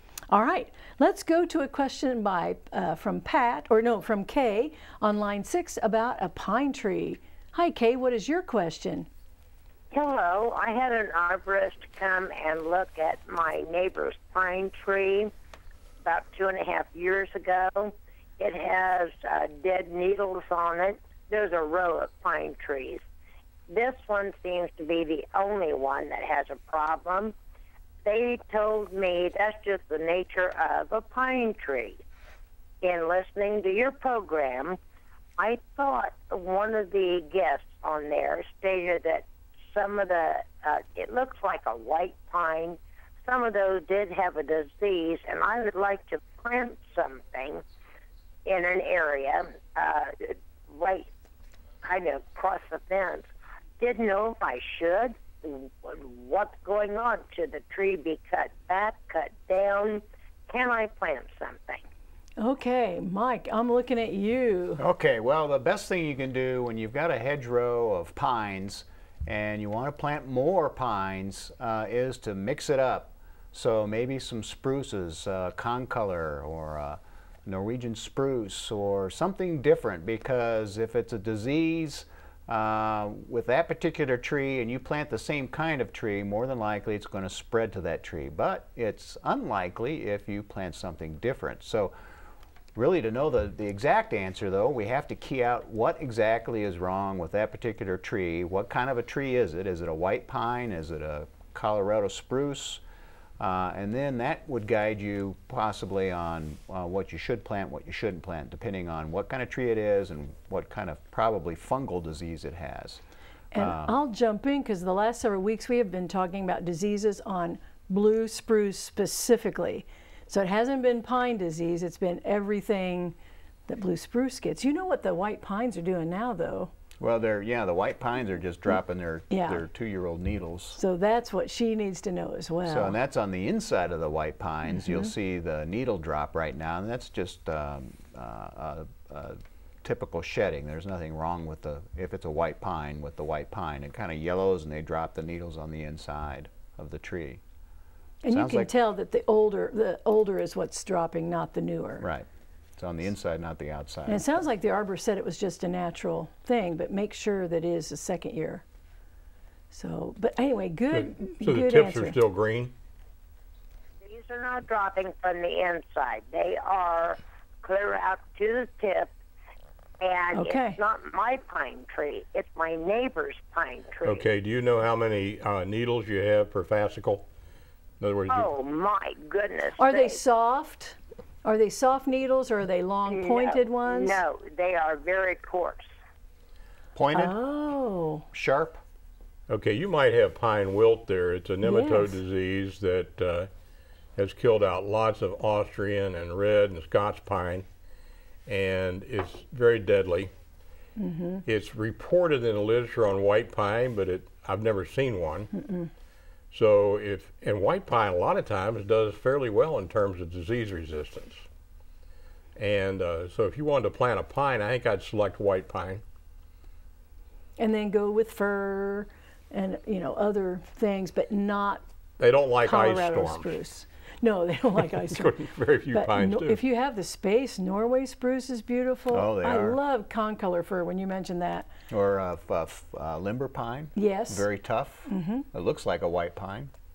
All right, let's go to a question by uh, from Pat, or no, from Kay on line six about a pine tree. Hi, Kay. What is your question? Hello, I had an arborist come and look at my neighbor's pine tree about two and a half years ago. It has uh, dead needles on it. There's a row of pine trees. This one seems to be the only one that has a problem. They told me that's just the nature of a pine tree. In listening to your program, I thought one of the guests on there stated that some of the, uh, it looks like a white pine. Some of those did have a disease, and I would like to plant something in an area uh, right kind of across the fence. Didn't know if I should. What's going on? Should the tree be cut back, cut down? Can I plant something? Okay, Mike, I'm looking at you. Okay, well, the best thing you can do when you've got a hedgerow of pines and you want to plant more pines uh, is to mix it up. So maybe some spruces, uh, concolor or uh, Norwegian spruce or something different because if it's a disease uh, with that particular tree and you plant the same kind of tree, more than likely it's going to spread to that tree. But it's unlikely if you plant something different. So Really, to know the, the exact answer, though, we have to key out what exactly is wrong with that particular tree. What kind of a tree is it? Is it a white pine? Is it a Colorado spruce? Uh, and then that would guide you possibly on uh, what you should plant, what you shouldn't plant, depending on what kind of tree it is and what kind of probably fungal disease it has. And Uh, I'll jump in because the last several weeks we have been talking about diseases on blue spruce specifically. So it hasn't been pine disease, it's been everything that blue spruce gets. You know what the white pines are doing now, though. Well, they're yeah, the white pines are just dropping their Yeah. their two-year-old needles. So that's what she needs to know as well. So, and that's on the inside of the white pines. Mm-hmm. You'll see the needle drop right now, and that's just um, uh, a, a typical shedding. There's nothing wrong with the, if it's a white pine, with the white pine. It kind of yellows and they drop the needles on the inside of the tree. and you can like- tell that the older the older is what's dropping, not the newer. Right. It's on the inside, not the outside. And it sounds like the arborist said it was just a natural thing, but make sure that it is the second year. So, but anyway, good, So the good tips answer. are still green? These are not dropping from the inside. They are clear out to the tip. And Okay. it's not my pine tree. It's my neighbor's pine tree. Okay, do you know how many uh, needles you have per fascicle? In other words, you- Oh my goodness. Are they soft? Are they soft needles or are they long pointed no, ones? No, they are very coarse. Pointed, Oh, sharp. okay, you might have pine wilt there. It's a nematode Yes. disease that uh, has killed out lots of Austrian and red and Scotch pine, and it's very deadly. Mm-hmm. It's reported in the literature on white pine, but it I've never seen one. So if and white pine a lot of times does fairly well in terms of disease resistance. And uh, so if you wanted to plant a pine, I think I'd select white pine. and then go with fir and you know other things, but not They don't like Colorado ice storms. spruce. No, they don't like ice. Very few But pines no- do. if you have the space, Norway spruce is beautiful. Oh, they I are. love concolor fir when you mentioned that. Or uh, f- uh, uh, limber pine. Yes. Very tough. Mm-hmm. It looks like a white pine.